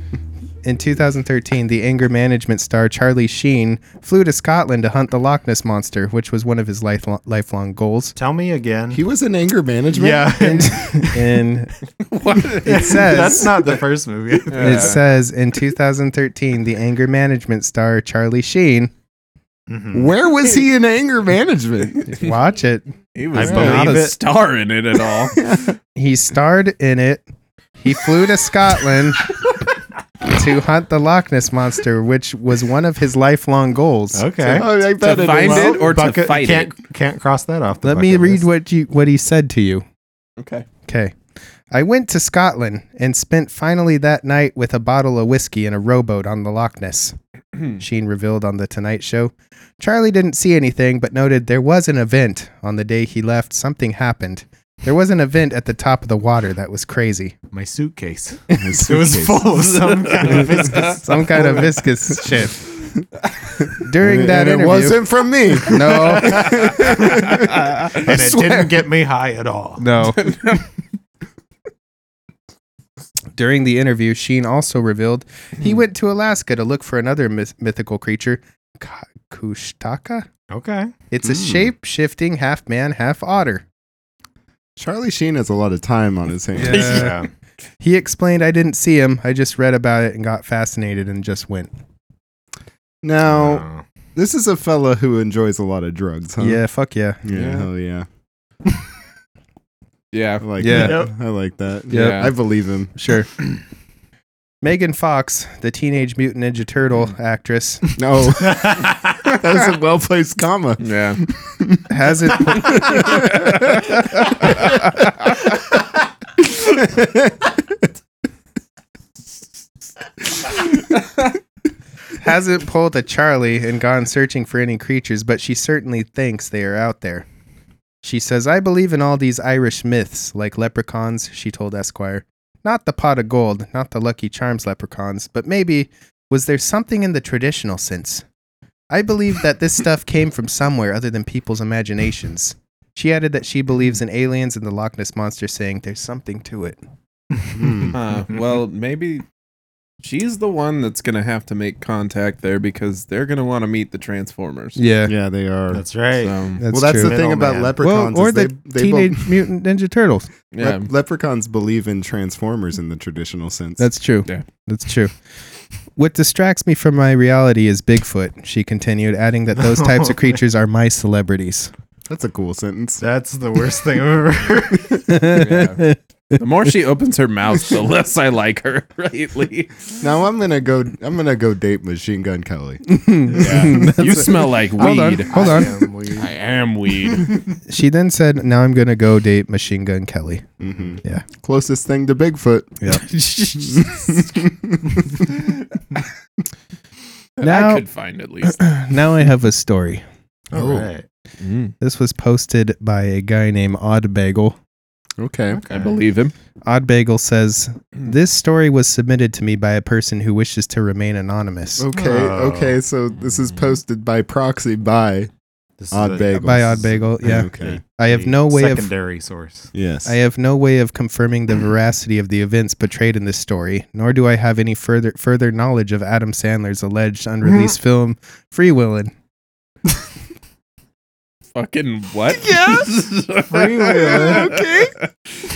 In 2013, the anger management star Charlie Sheen flew to Scotland to hunt the Loch Ness monster, which was one of his life- lifelong goals. Tell me again. He was in anger management. yeah. In what? it says That's not the first movie. It says in 2013, the anger management star Charlie Sheen. Mhm. Hmm. Where was he in anger management? Watch it. He was I not believe a it. star in it at all. He starred in it. He flew to Scotland to hunt the Loch Ness monster, which was one of his lifelong goals. Okay. I bet To it find is. it or to Bucket- fight can't, it. Can't cross that off. the Let me bucket read list. what you what he said to you. Okay. Okay. I went to Scotland and spent finally that night with a bottle of whiskey in a rowboat on the Loch Ness. Sheen revealed on The Tonight Show. Charlie didn't see anything, but noted there was an event. On the day he left, something happened. There was an event at the top of the water that was crazy. My suitcase. His It was suitcase. full of some kind of viscous. Some kind of viscous shit. During And- that and interview, it wasn't from me. no, and it didn't get me high at all. no. During the interview, Sheen also revealed he Hmm. went to Alaska to look for another myth- mythical creature, Ka- Kushtaka. Okay. It's a Mm. shape shifting half man, half otter. Charlie Sheen has a lot of time on his hands. Yeah. He explained, I didn't see him. I just read about it and got fascinated and just went. Now, Oh. this is a fella who enjoys a lot of drugs, huh? Yeah, fuck yeah. Yeah, Yeah. hell yeah. I Yeah. like Yeah. that. I like that. Yep. I believe him. Sure. Megan Fox, the Teenage Mutant Ninja Turtle actress, No. that was a well placed comma. Yeah. has it. hasn't pulled a Charlie and gone searching for any creatures, but she certainly thinks they are out there. She says, I believe in all these Irish myths, like leprechauns, she told Esquire. Not the pot of gold, not the Lucky Charms leprechauns, but maybe was there something in the traditional sense? I believe that this stuff came from somewhere other than people's imaginations. She added that she believes in aliens and the Loch Ness Monster, saying there's something to it. Hmm. Huh. Uh, Well, maybe she's the one that's going to have to make contact there because they're going to want to meet the Transformers. Yeah. Yeah, they are. That's right. So, That's well, that's true. the thing about Middleman. leprechauns. well, or is they, the they bel- Teenage Mutant Ninja Turtles. yeah. lep- leprechauns believe in transformers in the traditional sense. That's true. Yeah. That's true. What distracts me from my reality is Bigfoot, she continued, adding that those types of creatures are my celebrities. that's a cool sentence. That's the worst thing I've ever heard. Yeah. The more she opens her mouth, the less I like her lately. Now I'm gonna go. I'm gonna go date Machine Gun Kelly. you smell like Hold on. weed. Hold on. I am weed. She then said, Now I'm going to go date Machine Gun Kelly. Mhm. Yeah. Closest thing to Bigfoot. Now- I could find at least. Now I have a story. All right. Mm. This was posted by a guy named Odd Bagel. Okay. I believe him. Odd Bagel says this story was submitted to me by a person who wishes to remain anonymous. Okay. Oh. Okay. So this is posted by proxy by This Odd a- Bagel. By Odd Bagel, yeah. Okay. I have no way of secondary source. Yes. I have no way of confirming the veracity of the events portrayed in this story, nor do I have any further further knowledge of Adam Sandler's alleged unreleased film Free Willin'. Fucking what? Yes. Freewheeler. okay.